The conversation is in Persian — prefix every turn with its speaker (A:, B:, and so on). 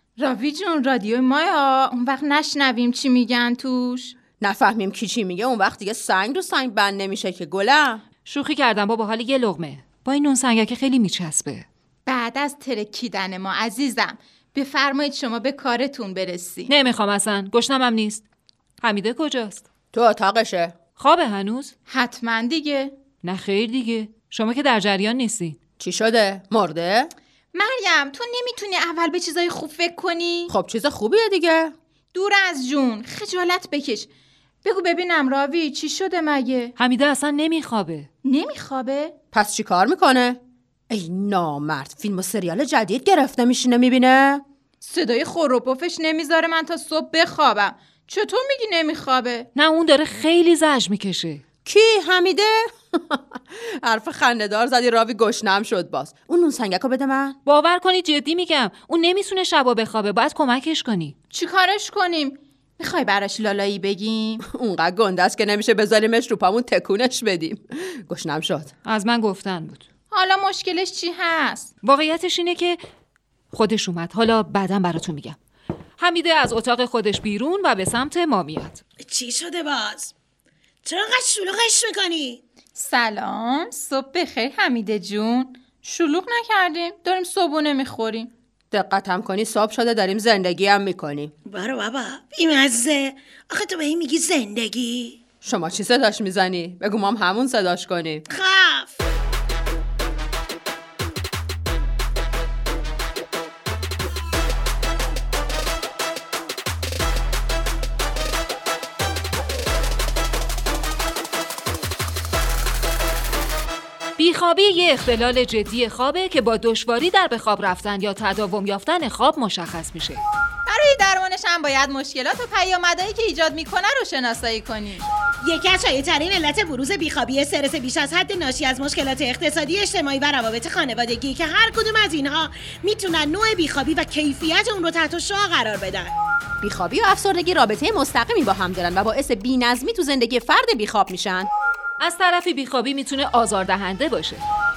A: راوی جون رادیو مایا اون وقت نشنویم چی میگن توش
B: نفهمیم کی چی میگه اون وقت دیگه سنگ رو سنگ بند نمیشه که گلم
C: شوخی کردم بابا حال یه لقمه با این نون سنگکه خیلی میچسبه
A: بعد از ترکیدن ما عزیزم بفرمایید شما به کارتون برسید
C: نمیخوام اصلا گشنمم هم نیست حمیده کجاست
B: تو اتاقشه
C: خوابه هنوز
A: حتما دیگه
C: نه خیر دیگه شما که در جریان نیستین
B: چی شده مرده
A: مریم تو نمیتونی اول به چیزای خوب فکر کنی
B: خب چیز خوبیه دیگه
A: دور از جون خجالت بکش بگو ببینم راوی چی شده مگه
C: حمیده اصلا نمیخوابه
A: نمیخوابه
B: پس چی کار میکنه ای نامرد فیلم و سریال جدید گرفته میشینه میبینه
A: صدای خروپفش نمیذاره من تا صبح بخوابم چطور میگی نمیخوابه
C: نه اون داره خیلی زج میکشه
B: کی حمیده حرف خندهدار زدی راوی گشنم شد باز اون نون سنگک رو بده من
C: باور کنی جدی میگم اون نمیتونه شبا بخوابه باید کمکش کنی
A: چیکارش کنیم میخوای براش لالایی بگیم
B: اونقدر گنده است که نمیشه بذاریمش رو پامون تکونش بدیم گشنم شد
C: از من گفتن بود
A: حالا مشکلش چی هست
C: واقعیتش اینه که خودش اومد حالا بعدا براتون میگم حمیده از اتاق خودش بیرون و به سمت ما میاد
D: چی شده باز؟ چرا انقدر شلوغش میکنی؟
A: سلام صبح بخیر حمیده جون شلوغ نکردیم داریم صبونه میخوریم
B: دقت هم کنی صبح شده داریم زندگی هم میکنیم
D: برو بابا بیمزه آخه تو به این میگی زندگی؟
B: شما چی صداش میزنی؟ بگو ما هم همون صداش کنیم
D: خف
C: بیخوابی یه اختلال جدی خوابه که با دشواری در به خواب رفتن یا تداوم یافتن خواب مشخص میشه
A: برای درمانش هم باید مشکلات و پیامدهایی که ایجاد میکنه رو شناسایی کنیم
D: یکی از شایعترین علت بروز بیخوابی استرس بیش از حد ناشی از مشکلات اقتصادی اجتماعی و روابط خانوادگی که هر کدوم از اینها میتونن نوع بیخوابی و کیفیت اون رو تحت شعا قرار بدن
B: بیخوابی و افسردگی رابطه مستقیمی با هم دارن و باعث بینظمی تو زندگی فرد بیخواب میشن
C: از طرفی بیخوابی میتونه آزاردهنده باشه